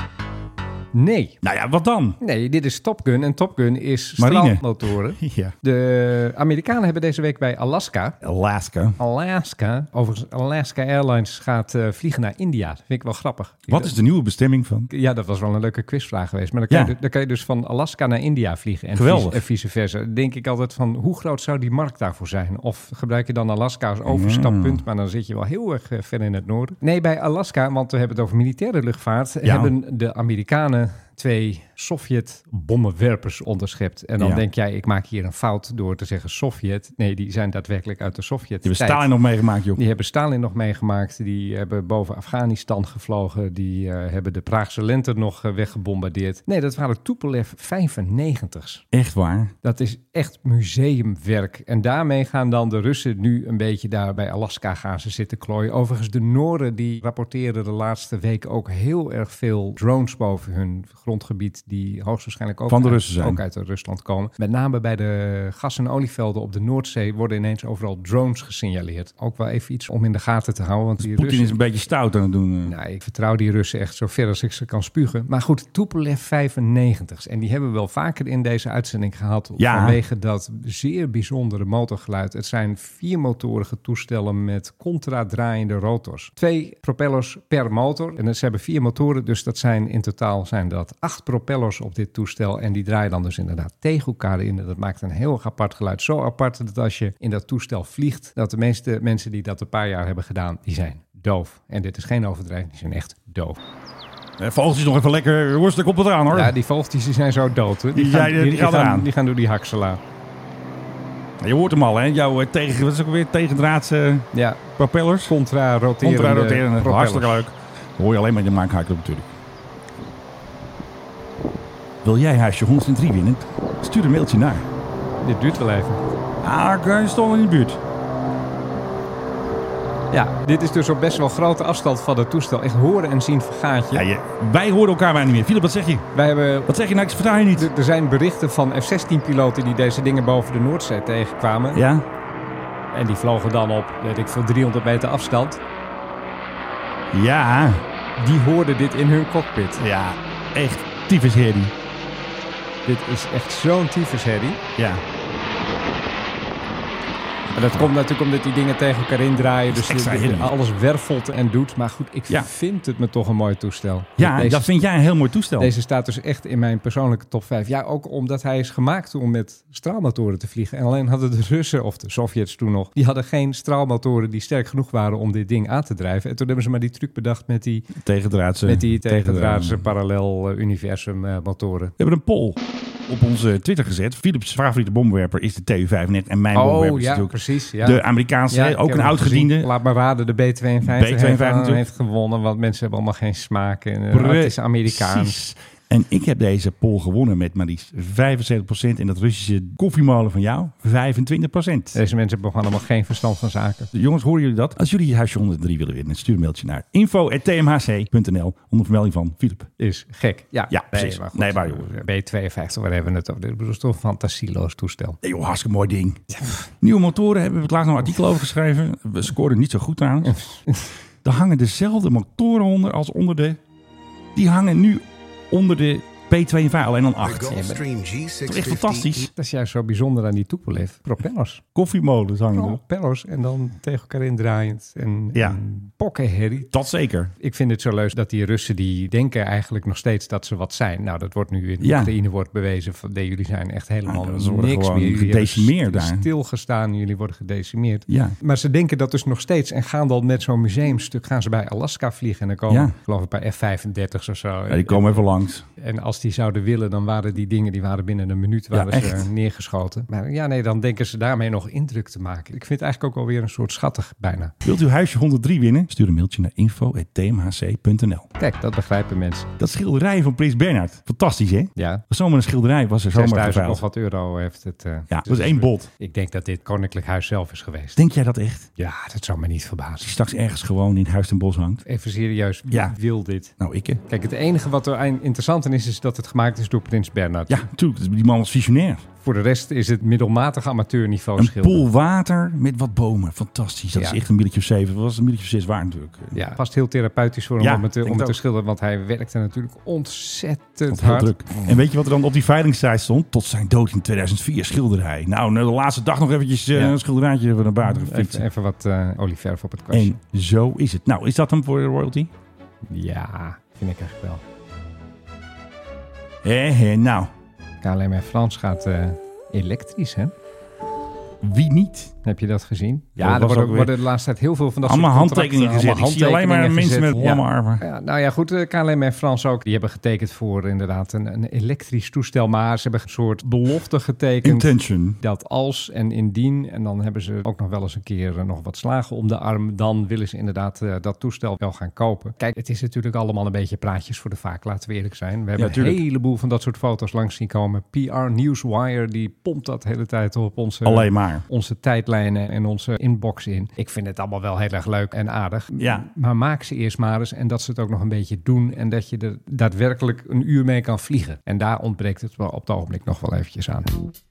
Nee. Nou ja, wat dan? Nee, dit is Top Gun en Top Gun is Marine. strandmotoren. Ja. De Amerikanen hebben deze week bij Alaska... Alaska. Alaska, overigens Alaska Airlines gaat eh, vliegen naar India. Dat vind ik wel grappig. Wat is de nieuwe bestemming van? Ja, dat was wel een leuke quizvraag geweest. Maar dan kan, Ja. je, dan kan je dus van Alaska naar India vliegen. En Geweldig. vice- En vice versa. Dan Denk ik altijd van, hoe groot zou die markt daarvoor zijn? Of gebruik je dan Alaska als overstappunt? Mm. Maar dan zit je wel heel erg eh, ver in het noorden. Nee, bij Alaska, want we hebben het over militaire luchtvaart... Ja. hebben de Amerikanen twee Sovjet-bommenwerpers onderschept. En dan Ja. denk jij, ik maak hier een fout door te zeggen Sovjet. Nee, die zijn daadwerkelijk uit de Sovjet. Je hebt Stalin nog meegemaakt, joh. Die hebben Stalin nog meegemaakt. Die hebben boven Afghanistan gevlogen. Die eh, hebben de Praagse lente nog eh, weggebombardeerd. Nee, dat waren Tupolev 95's. Echt waar. Dat is echt museumwerk. En daarmee gaan dan de Russen nu een beetje daar bij Alaska gaan ze zitten klooien. Overigens, de Noorden die rapporteren de laatste week ook heel erg veel drones boven hun grondgebied. Die hoogstwaarschijnlijk ook, Van de uit, Russen zijn. ook uit Rusland komen. Met name bij de gas- en olievelden op de Noordzee worden ineens overal drones gesignaleerd. Ook wel even iets om in de gaten te houden. Want die Poetin Russen... is een beetje stout aan het doen. eh. Nou, ik vertrouw die Russen echt zo ver als ik ze kan spugen. Maar goed, Tupolev 95's. En die hebben we wel vaker in deze uitzending gehad. Ja. Vanwege dat zeer bijzondere motorgeluid. Het zijn viermotorige toestellen met contradraaiende rotors. Twee propellers per motor. En ze hebben vier motoren, dus dat zijn in totaal zijn dat acht propellers op dit toestel. En die draaien dan dus inderdaad tegen elkaar in. En dat maakt een heel erg apart geluid. Zo apart dat als je in dat toestel vliegt, dat de meeste mensen die dat een paar jaar hebben gedaan, die zijn doof. En dit is geen overdrijving, die zijn echt doof. Eh, Volgens is nog even lekker rustig op het aan, hoor. Ja, die vogeltjes die zijn zo dood. Hè? Die zijn- die gaan eraan. gaan, die gaan door die haksela. Je hoort hem al, hè? Jouw eh, tegen, wat is het ook weer? tegendraadse Ja, propellers. contra roterende, Contra roterende. eh, propellers. Hartstikke leuk. Dan hoor je alleen maar de maakhakker natuurlijk. Wil jij huisje 103 winnen? Stuur een mailtje naar. Dit duurt wel even. Ah, ik eh, stond in de buurt. Ja, dit is dus op best wel grote afstand van het toestel. Echt horen en zien vergaat je. Ja, je- wij horen elkaar maar niet meer. Philip, wat zeg je? Wij hebben Wat zeg je nou? Ik versta je niet. Er- Er zijn berichten van F-16-piloten die deze dingen boven de Noordzee tegenkwamen. Ja? En die vlogen dan op, weet ik veel, 300 meter afstand. Ja. Die hoorden dit in hun cockpit. Ja. Echt tyfus herrie. Dit is echt zo'n tyfusherrie. Ja. En dat komt natuurlijk omdat die dingen tegen elkaar indraaien. Dus extra de- de- herrie. alles wervelt en doet. Maar goed, ik Ja. vind het me toch een mooi toestel. Ja, deze, dat vind jij een heel mooi toestel. deze staat dus echt in mijn persoonlijke top 5. Ja, ook omdat hij is gemaakt om met straalmotoren te vliegen. En alleen hadden de Russen, of de Sovjets toen nog, die hadden geen straalmotoren die sterk genoeg waren om dit ding aan te drijven. En toen hebben ze maar die truc bedacht met die Tegendraadse. Met die tegendraadse. tegendraadse parallel eh, universum eh, motoren. We hebben een poll op onze Twitter gezet. Philips favoriete bomwerper is de TU-35. En mijn bomwerper is natuurlijk precies. Oh, Ja. de Amerikaanse. Ja, ik ook heb een hem gezien. oud-gediende. Laat maar raden, de B-52, heeft, B-52 eh, natuurlijk. heeft gewonnen. Want mensen hebben allemaal geen smaak. En, eh, het is Amerikaans. Precies. En ik heb deze poll gewonnen met maar liefst 75%. En dat Russische koffiemolen van jou, 25%. Deze mensen hebben gewoon allemaal geen verstand van zaken. Dus, Jongens, horen jullie dat? Als jullie huisje 103 willen winnen, stuur een mailtje naar info.tmhc.nl onder vermelding van Philip. Is gek. Ja, Ja, precies. goed. eh, Nee, maar joh. B-52, waar hebben we het over? Dit is toch een fantasieloos toestel. Nee joh, hartstikke mooi ding. Nieuwe motoren hebben we het laatst nog een artikel over geschreven. We scoren niet zo goed trouwens. Er hangen dezelfde motoren onder als onder de... Die hangen nu onder de P52, alleen dan 8. Gulfstream Dat G650. is echt fantastisch. Dat is juist zo bijzonder aan die Tupolev. Propellers. Koffiemolens hangen er. Propellers en dan tegen elkaar indraaiend. En, Ja. en pokkenherrie. Dat zeker. Ik vind het zo leuk dat die Russen die denken eigenlijk nog steeds dat ze wat zijn. Nou, dat wordt nu in Ja. Oekraïne wordt bewezen. Van, nee, jullie zijn echt Ah, helemaal ze niks worden meer. gewoon Jullie hebben gedecimeerd st- daar. Stilgestaan, jullie worden gedecimeerd. Ja. Maar ze denken dat dus nog steeds en gaan dan met zo'n museumstuk gaan ze bij Alaska vliegen. En dan komen, Ja. ik geloof ik, bij F-35's of zo. Ja, die komen even langs. En als die zouden willen, dan waren die dingen die waren binnen een minuut waren Ja, ze echt. neergeschoten. Maar ja, nee, dan denken ze daarmee nog indruk te maken. Ik vind het eigenlijk ook alweer een soort schattig bijna. Wilt u huisje 103 winnen? Stuur een mailtje naar info.tmhc.nl Kijk, dat begrijpen mensen. Dat schilderij van Prins Bernhard. Fantastisch, hè? Ja. Zomaar een schilderij was er zomaar 6000 geveild. of wat euro heeft het. eh, Ja, dat dus is één bot. Ik denk dat dit Koninklijk Huis zelf is geweest. Denk jij dat echt? Ja, dat zou me niet verbazen. Die straks ergens gewoon in Huis ten Bos hangt? Even serieus, wie Ja. wil dit? Nou, ik hè. Kijk, het enige wat er aan- interessant aan is, is dat dat het gemaakt is door Prins Bernhard. Ja, natuurlijk. Die man was visionair. Voor de rest is het middelmatig amateurniveau Een schilderen. pool water met wat bomen. Fantastisch. Dat Ja. is echt een milletje of zeven. Dat was een milletje of zes waar natuurlijk. Ja, vast heel therapeutisch voor hem Ja, om het, te- ik om het te ook. schilderen. Want hij werkte natuurlijk ontzettend Dat was heel hard. druk. En weet je wat er dan op die veilingssite stond? Tot zijn dood in 2004 schilderde hij. Nou, nou, de laatste dag nog eventjes eh, Ja. een schilderijtje van naar buiten gefietst. Even, even wat eh, olieverf op het kastje. En zo is het. Nou, is dat hem voor de royalty? Ja, vind ik eigenlijk wel. Hé, hé, nou. KLM en Frans gaat eh, elektrisch, hè? Wie niet? Heb je dat gezien? dat Ja, was er worden, ook weer- worden de laatste tijd heel veel van dat Allemaal soort contracten, handtekeningen gezet. allemaal Ik zie alleen maar handtekeningen mensen gezet. met lange armen. Ja, nou ja, goed. eh, KLM en Frans ook. Die hebben getekend voor inderdaad een, een elektrisch toestel. Maar ze hebben een soort belofte getekend. Intention. dat als en indien, en dan hebben ze ook nog wel eens een keer eh, nog wat slagen om de arm, dan willen ze inderdaad eh, dat toestel wel gaan kopen. Kijk, het is natuurlijk allemaal een beetje praatjes voor de vaak, laten we eerlijk zijn. We hebben een tuurlijk. heleboel van dat soort foto's langs zien komen. PR Newswire, die pompt dat de hele tijd op onze, Alleen maar. onze tijdlijnen en onze inbox in. Ik vind het allemaal wel heel erg leuk en aardig. Ja. Maar maak ze eerst maar eens en dat ze het ook nog een beetje doen en dat je er daadwerkelijk een uur mee kan vliegen. En daar ontbreekt het wel op het ogenblik nog wel eventjes aan.